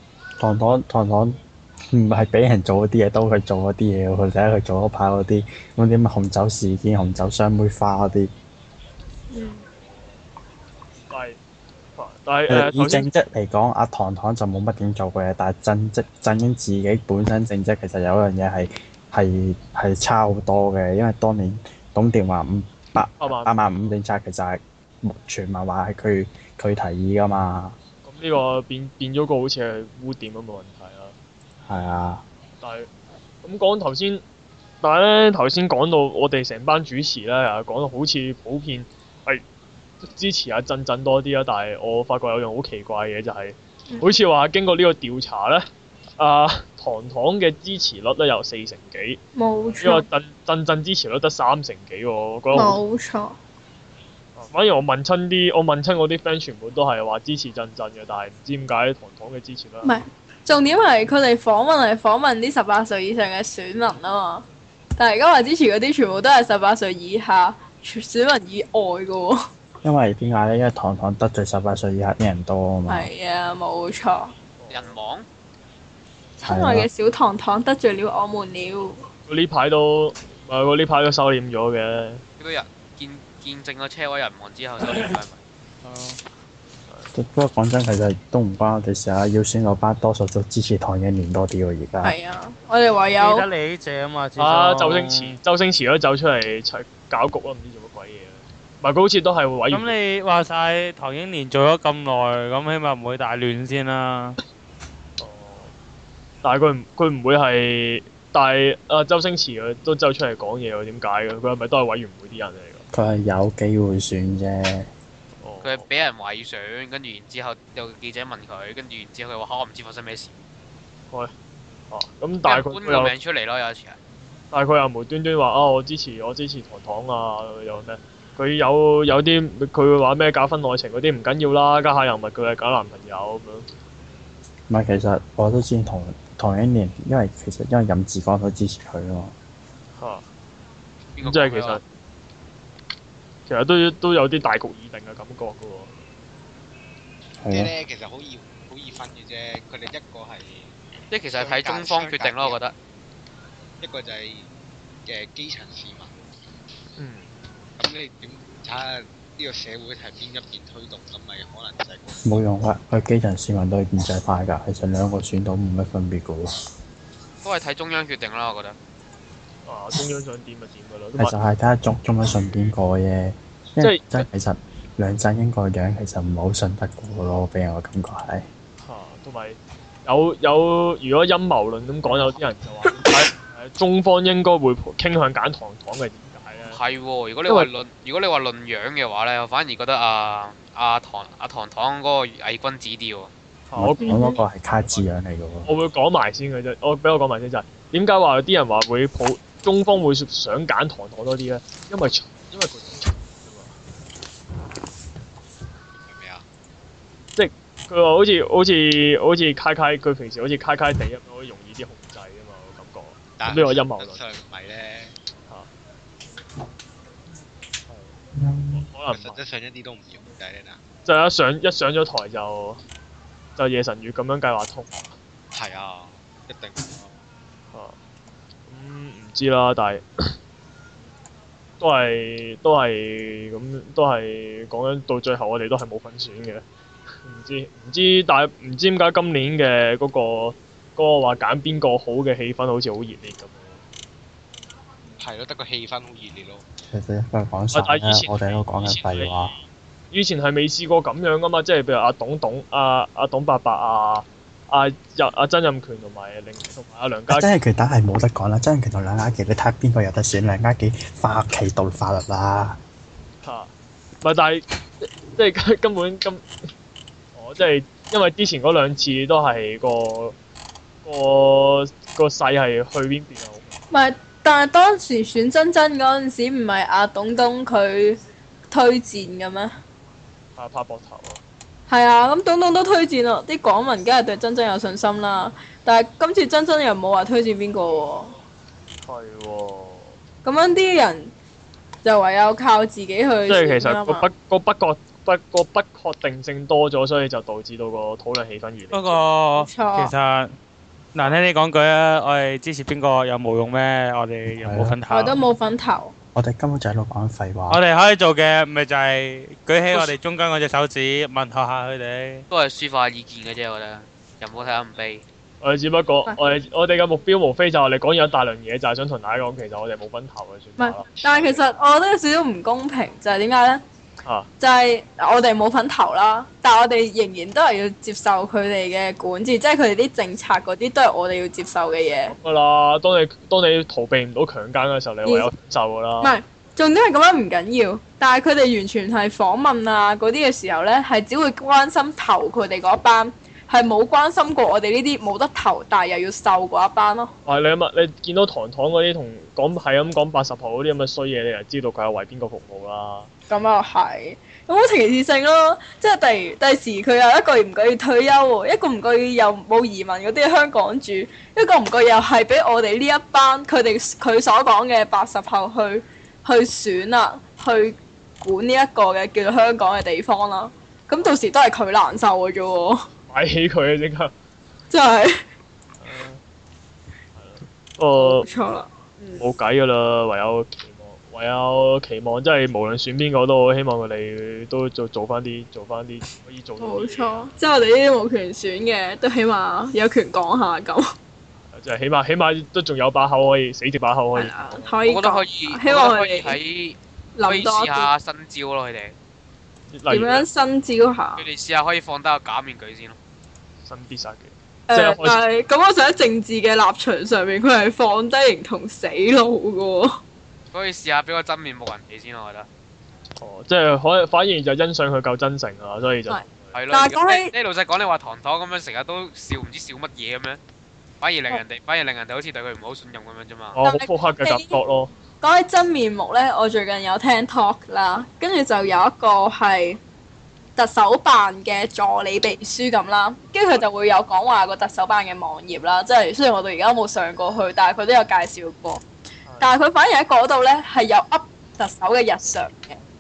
糖糖糖糖唔係俾人做嗰啲嘢，都佢做嗰啲嘢喎，佢睇佢做嗰排嗰啲嗰啲乜紅酒事件、紅酒雙妹花嗰啲，嗯，但係，但係 誒誒呃以頭呃先正職嚟講，阿糖糖就冇乜點做過嘢，但係正職正英自己本身正職其實有一樣嘢係係係差好多嘅，因為當年董電話五百八萬八萬五政策其實係傳聞話係佢佢提議噶嘛，咁呢個變變咗個好似係污點咁嘅問題啦。係啊，但係咁講頭先，但係咧頭先講到我哋成班主持咧，又講到好似普遍係支持阿震震多啲啊啦。但係我發覺有樣好奇怪嘅嘢就係、嗯好似話經過呢個調查咧，啊糖糖嘅支持率咧有四成幾。冇因為錯，陣陣陣之前都得三成幾喎，我覺得好冇錯。反而我問親啲，我問親我啲 friend 全部都係話支持陣陣嘅，但係唔知點解糖糖嘅支持唔係啦。重點係佢哋訪問係訪問啲十八歲以上嘅選民啊嘛。但係而家話之前嗰啲全部都係十八歲以下全選民以外嘅喎。因為點解咧？因為糖糖得罪十八歲以下啲人多啊嘛，係啊，冇錯。人亡親愛嘅小糖糖得罪了我們了。佢呢排都，誒佢呢排都收斂咗嘅。 어.嗰人見見證個車位人亡之後，收斂翻埋。不過講真，其實都唔關我哋事啊！要選嗰班多數都支持唐英年多啲喎，而家。係啊，我哋唯有記得你呢只啊嘛，始終啊，周星馳，周星馳都走出嚟出搞局咯，唔知做乜鬼嘢啊。唔係佢好似都係委員會咁你話晒唐英年做咗咁耐，咁起碼唔會大亂先啦。哦，但係佢唔佢唔會係，但係啊周星馳佢都走出嚟講嘢喎，點解嘅？佢係咪都係委員會啲人嚟佢係有機會選啫，㗎？哦，佢係俾人毀損，跟住然之後有個記者問佢，跟住然之後佢話：嚇我唔知發生咩事，哦咁跟但係住佢搬佢個又名出嚟咯，有一次係。但係佢又無端端話啊我支持我支持糖糖啊又咩？佢有有啲佢會話咩搞婚外情嗰啲唔緊要啦，家下又唔係佢係搞男朋友咁樣。唔係其實我都知唐唐英年，因為其實因為任志剛都支持佢啊嘛。嚇邊個咁即係講其佢話實其實都都有啲大局已定嘅感覺㗎喎。係啲啊，咧其實好易好易分嘅啫，佢哋一個係即係其實係睇中方決定咯，我覺得。一個就係誒基層市民，嗯。咁你點睇下呢個社會係邊一邊推動，咁咪可能就係嗰冇用㗎，佢基層市民都係建制派㗎，其實兩個選到冇乜分別㗎喎。都係睇中央決定啦，我覺得。啊，中央想點就點㗎啦。其實係睇下中中央信邊個啫，因為真係其實梁振英個樣其實唔係好信得過咯，俾人個感覺係。嚇，同埋有有，如果陰謀論咁講，有啲人就 話點解誒中方應該會傾向揀糖糖嘅點啊解咧？係喎，如果你因話為論，如果你話論樣嘅話咧，我反而覺得啊阿唐阿唐唐嗰個偽君子啲喎。嚇我我講嗰個係卡字樣嚟㗎喎。我會講埋先嘅啫，我俾我講埋先就係點解話有啲人話會抱中方會想揀糖糖多啲咧？因為因為佢個係咪啊？佢話好似好似好似揩揩，佢平時好似揩揩地咁樣，好似容易啲控制啊嘛，我感覺。但呢個陰謀論上唔係咧，可啊能唔實係質上一啲都唔容易咧嗱。就係一上一上咗台就就夜神月咁樣計劃通。係啊，一定啊啊，咁嗯唔知啦，但係 都係都係咁，都係講緊到最後，我哋都係冇份選嘅。唔知唔知，但係唔知點解今年嘅嗰、個嗰、個話揀邊個好嘅氣氛好似好熱烈咁樣。係咯，得個氣氛好熱烈咯。其實一個講晒但係以啦，前我哋都講緊廢話。以前係未試過咁樣噶嘛，即係譬如阿董董、阿阿董伯伯、啊、阿任阿曾蔭權同埋另同埋阿梁家啊真係權打係冇得講啦，真係權同兩家傑，你睇下邊個有得選？兩家傑法其道法律啦，嚇，唔係，但係即係 根本今，我即係因為之前嗰兩次都係個個個勢係去邊邊啊？唔係，但係當時選真真嗰陣時，唔係阿董董佢推薦嘅咩？拍拍膊頭啊！係啊，咁董董都推薦咯，啲港民梗係對真真有信心啦。但係今次真真又冇話推薦邊個喎，係喎，咁樣啲人就唯有靠自己去選啦嘛。即係其啊實個不個不確不個不確定性多咗，所以就導致到個討論氣氛熱烈。不冇過其錯實難聽啲講句啊，我哋支持邊個有冇用咩？我哋又冇份我投。都冇份投。我哋根本就喺度講緊廢我話。哋可以做嘅咪就係舉起我哋中間嗰隻手指問候下佢哋。都係抒發意見嘅啫，我覺得又唔好睇得咁悲。我哋只不過係我哋我哋嘅目標無非就係我哋講有大量嘢，就係想同大家講，其實我哋冇分頭嘅算法啦。但係其實我覺得有少少唔公平，就係點解咧？啊就係我哋冇份投啦，但係我哋仍然都係要接受佢哋嘅管治，即係佢哋啲政策嗰啲都係我哋要接受嘅嘢。㗎啦，當你當你逃避唔到強姦嘅時候，你唯有受㗎啦。唔係，重點係咁樣唔緊要，但係佢哋完全係訪問啊嗰啲嘅時候呢，係只會關心投佢哋嗰班，係冇關心過我哋呢啲冇得投但係又要受嗰一班咯。係你諗下，你見到糖糖嗰啲同講係咁講八十號嗰啲咁嘅衰嘢，你就知道佢係為邊個服務啦。咁又係，咁好歧視性咯。即係第第時佢又一個唔覺意退休喎，一個唔覺意又冇移民嗰啲喺香港住，一個唔覺意又係俾我哋呢一班佢哋佢所講嘅八十後去去選啦，去管呢一個嘅叫做香港嘅地方啦。咁到時都係佢難受嘅啫喎，買起佢啊！即 刻。真係哦冇，錯啦。哦冇計㗎啦，唯有期望，唯有期望，即係無論選邊個都好，希望佢哋都做做翻啲做翻啲可以做到冇嘅嘢錯，即係我哋呢啲冇權選嘅，都起碼有權講下咁，即係起碼起碼都仲有把口可以死住把口可以係。啦，可以我覺得可講，以，希望我佢覺得可哋以喺可以諗多試啲下新招咯，佢哋例點如樣新招下佢。哋試下可以放低個假面具先咯。新必殺技，即係開始誒，但係咁，我想喺政治嘅立場上面，佢係放低形同死路嘅喎。可以試下俾個真面目人哋先，我覺得哦，即係可反而就欣賞佢夠真誠啊，所以就係係咯。但係講起你你老實講，你話糖糖咁樣成日都笑唔知笑乜嘢咁樣，反而令人哦哋反而令人哋好似對佢唔好信任咁樣啫嘛。哦好腹黑嘅感覺咯。講起真面目咧，我最近有聽 talk 啦，跟住就有一個係特首辦嘅助理秘書咁啦，跟住佢就會有講話個特首辦嘅網頁啦，即係雖然我到而家冇上過去，但係佢都有介紹過。但係佢反而喺嗰度咧係有 up 特首嘅日常嘅，